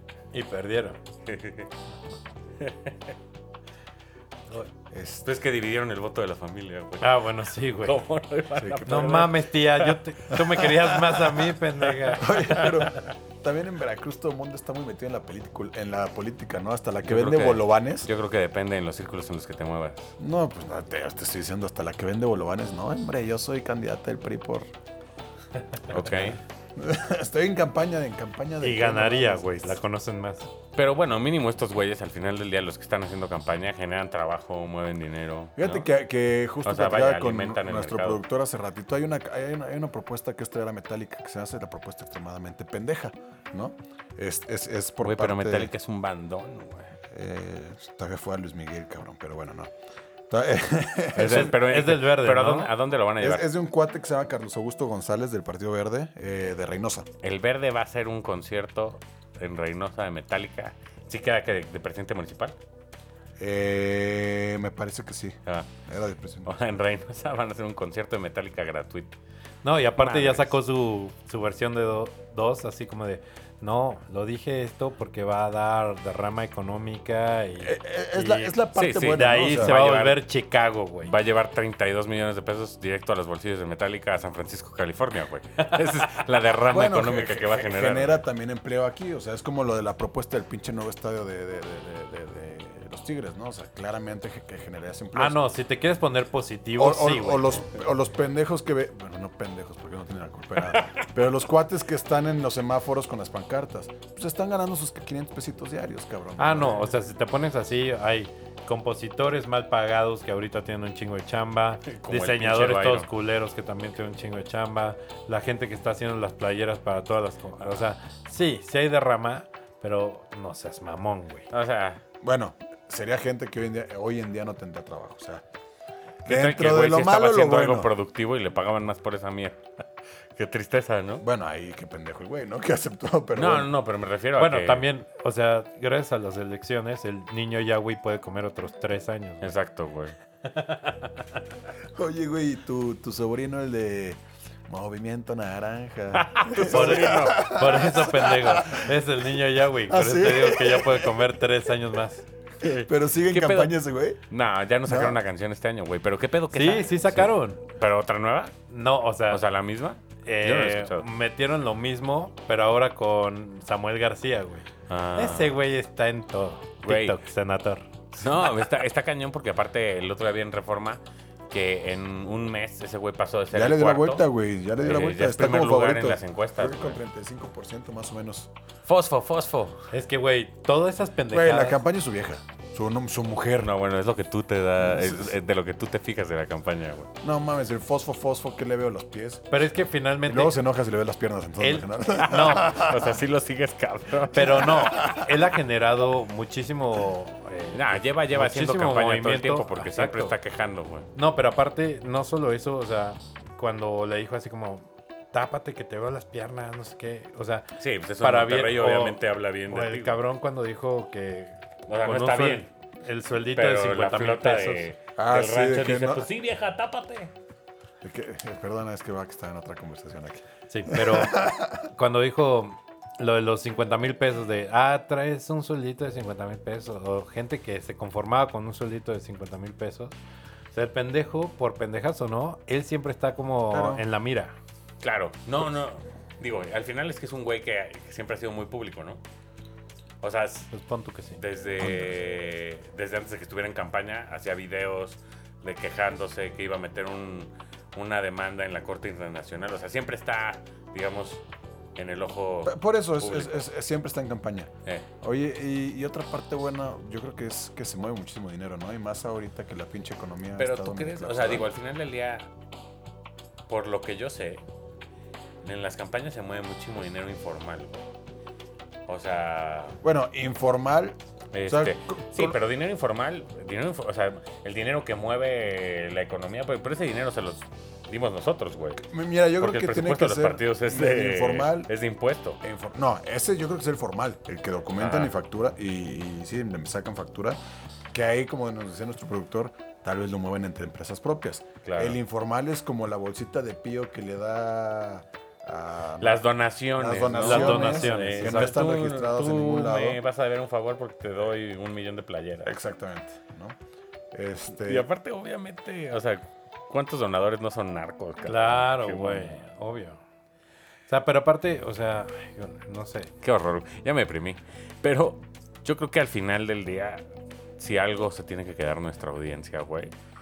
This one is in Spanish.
Y perdieron. Este, Entonces que dividieron el voto de la familia, güey. Ah, bueno, sí, güey. ¿Cómo no iban a No poder? mames, tía. Yo te- tú me querías más a mí, pendeja. Oye, pero también en Veracruz todo el mundo está muy metido en la película, en la política, ¿no? Hasta la que Yo creo vende que- bolovanes. Yo creo que depende en los círculos en los que te muevas. No, pues no, te, te estoy diciendo, hasta la que vende bolovanes, no, hombre, yo soy candidata del PRI por. Ok. Estoy en campaña, de- en campaña de. Y ganaría, güey. La conocen más. Pero bueno, mínimo estos güeyes al final del día, los que están haciendo campaña, generan trabajo, mueven dinero. Fíjate ¿no? que, que justo O sea, platicaba vaya, con alimentan el nuestro mercado. productor hace ratito. Hay una, hay, una, hay una propuesta que es traer a Metallica, que se hace la propuesta extremadamente pendeja, ¿no? Es, es, es por Güey, pero parte- Metallica es un bandón, güey. Eh, todavía fue a Luis Miguel, cabrón, pero bueno, no. Ta- Es, Es del- pero, es del verde, Pero ¿a, ¿no? dónde, a dónde lo van a llevar? es de un cuate que se llama Carlos Augusto González del Partido Verde eh, de Reynosa. El Verde va a hacer un concierto en Reynosa de Metallica. Sí queda que de, de presidente municipal. Eh, me parece que sí. Ah, Era de presión. Oh. o sea, en Reynosa van a hacer un concierto de Metallica gratuito. No, y aparte ya Madres. sacó su, su versión de 2, así como de, no, lo dije esto porque va a dar derrama económica y... es y- la- es la parte sí, sí, buena, de Eh, ¿no? ahí O sea, se va a va a llevar- volver Chicago, güey. Va a llevar 32 millones de pesos directo a los bolsillos de Metallica a San Francisco, California, güey. Esa es la derrama Bueno, económica ge- que va a ge- generar. Genera también empleo aquí, o sea, es como lo de la propuesta del pinche nuevo estadio de, de- de- de- de- de los Tigres, ¿no? O sea, claramente ge- que generas empleo. Ah, no, si te quieres poner positivo, O, o- sí, güey. o los, o los pendejos que ve. Bueno, no pendejos, porque no tienen la culpa. de nada. Pero los cuates que están en los semáforos con las pancartas, pues están ganando sus 500 pesitos diarios, cabrón. Ah, no, o sea, si te pones así, hay compositores mal pagados que ahorita tienen un chingo de chamba, Como el diseñadores pinche todos Byron. culeros que también tienen un chingo de chamba, la gente que está haciendo las playeras para todas las... co- O sea, sí, sí hay derrama, pero no seas mamón, güey. O sea, Bueno, sería gente que hoy en día, hoy en día no tendrá trabajo, o sea. ¿qué tal que Dentro el de güey lo sí estaba malo, lo haciendo bueno. algo productivo y le pagaban más por esa mierda. Qué tristeza, ¿no? Bueno, ahí qué pendejo el güey, ¿no? Que aceptó, pero. no, bueno. no, no, pero me refiero a Bueno, que- también, o sea, gracias a las elecciones, el niño Yahweh puede comer otros tres años. güey. Exacto, güey. Oye, güey, tu, tu sobrino, el de Movimiento Naranja. Por eso, por eso, pendejo. Es el niño Yahweh. Por ¿Ah, eso sí? te digo que ya puede comer tres años más. Pero sigue en ¿Qué pedo? campaña ese güey. No, ya no sacaron una canción este año, güey. Pero qué pedo que Sí, sa- sí sacaron. ¿Pero otra nueva? No, o sea, O sea, la misma. eh, Yo no la he escuchado. metieron lo mismo, pero ahora con Samuel García, güey. Ah. Ese güey está en todo. Güey. TikTok, senador. No, está, está cañón porque aparte el otro día vi en Reforma que en un mes ese güey pasó de ser Ya el le dio la cuarto, vuelta, güey. Ya le dio la eh, vuelta. ya es Está primer como lugar favorito. en las encuestas, Creo que con 35% más o menos. Fosfo, fosfo. Es que, güey, todas esas Güey, pendejadas. la campaña es su vieja. Su, nom- su mujer. No. No, bueno, es lo que tú te da, es- es de lo que tú te fijas de la campaña, güey. mames, el fosfo, fosfo, que le veo los pies. Pero es que Y finalmente. luego se enoja si le ve las piernas. Entonces, Él- ¿no? no, O sea, sí lo sigues, cabrón. pero no. Él ha generado muchísimo. eh, Nah, lleva, lleva haciendo Muchísimo campaña todo el movimiento. tiempo porque siempre Exacto. está quejando, güey. no, pero aparte, no solo eso, o sea, cuando le dijo así como, tápate que te veo las piernas, no sé qué. O sea, Sí, pues eso Para en Monterrey bien, o- obviamente habla bien o de el ti, cabrón cuando dijo que. O sea, no con un está suel- bien. El sueldito pero de 50 la mil flota pesos. de- Ah, del sí, rancho de que dice, no- pues sí, vieja, tápate. Es que- eh, perdona, es que va que está en otra conversación aquí. Sí, pero cuando dijo lo de los 50 mil pesos de, ah, traes un sueldito de 50 mil pesos, o gente que se conformaba con un sueldito de 50 mil pesos, o sea, el pendejo, por pendejazo, ¿no? Él siempre está como Claro. en la mira. Claro, no, no. Digo, al final es que es un güey que, que siempre ha sido muy público, ¿no? O sea, es- Pues pon tú que sí. desde, desde antes de que estuviera en campaña, hacía videos de quejándose que iba a meter un- una demanda en la Corte Internacional. O sea, siempre está, digamos, en el ojo. P- Por eso es- es- público. es- es- siempre está en campaña. Eh, Oye, y, y otra parte buena, yo creo que es que se mueve muchísimo dinero, ¿no? Y más ahorita que la pinche economía. Pero está tú donde crees, está. o sea, digo, al final del día, por lo que yo sé, en las campañas se mueve muchísimo dinero informal. güey. O sea, Bueno, informal. o Este, sea, co- sí, con- pero dinero informal, dinero, info- o sea, el dinero que mueve la economía, pues, pero, pero ese dinero se los dimos nosotros, güey. mi- Mira, yo Porque el creo que tiene presupuesto que de los ser partidos es medio de, informal. es de impuesto. e infor- no, ese yo creo que es el formal, el que documentan Ajá. y factura, y, y sí, me sacan factura, que ahí, como nos decía nuestro productor, tal vez lo mueven entre empresas propias. Claro. El informal es como la bolsita de pío que le da a... Las donaciones. Las ¿no? donaciones, Las donaciones, Eh, que no sabes, están tú- registradas en tú ningún lado. Me vas a deber un favor porque te doy un millón de playeras. Exactamente, ¿no? Este, Y aparte, obviamente, o sea, ¿cuántos donadores no son narcos? cabrón? Qué Claro, bueno. güey, obvio. O sea, pero aparte, o sea, ay, yo no sé. Qué horror, ya me deprimí. Pero yo creo que al final del día, si algo se tiene que quedar nuestra audiencia, güey,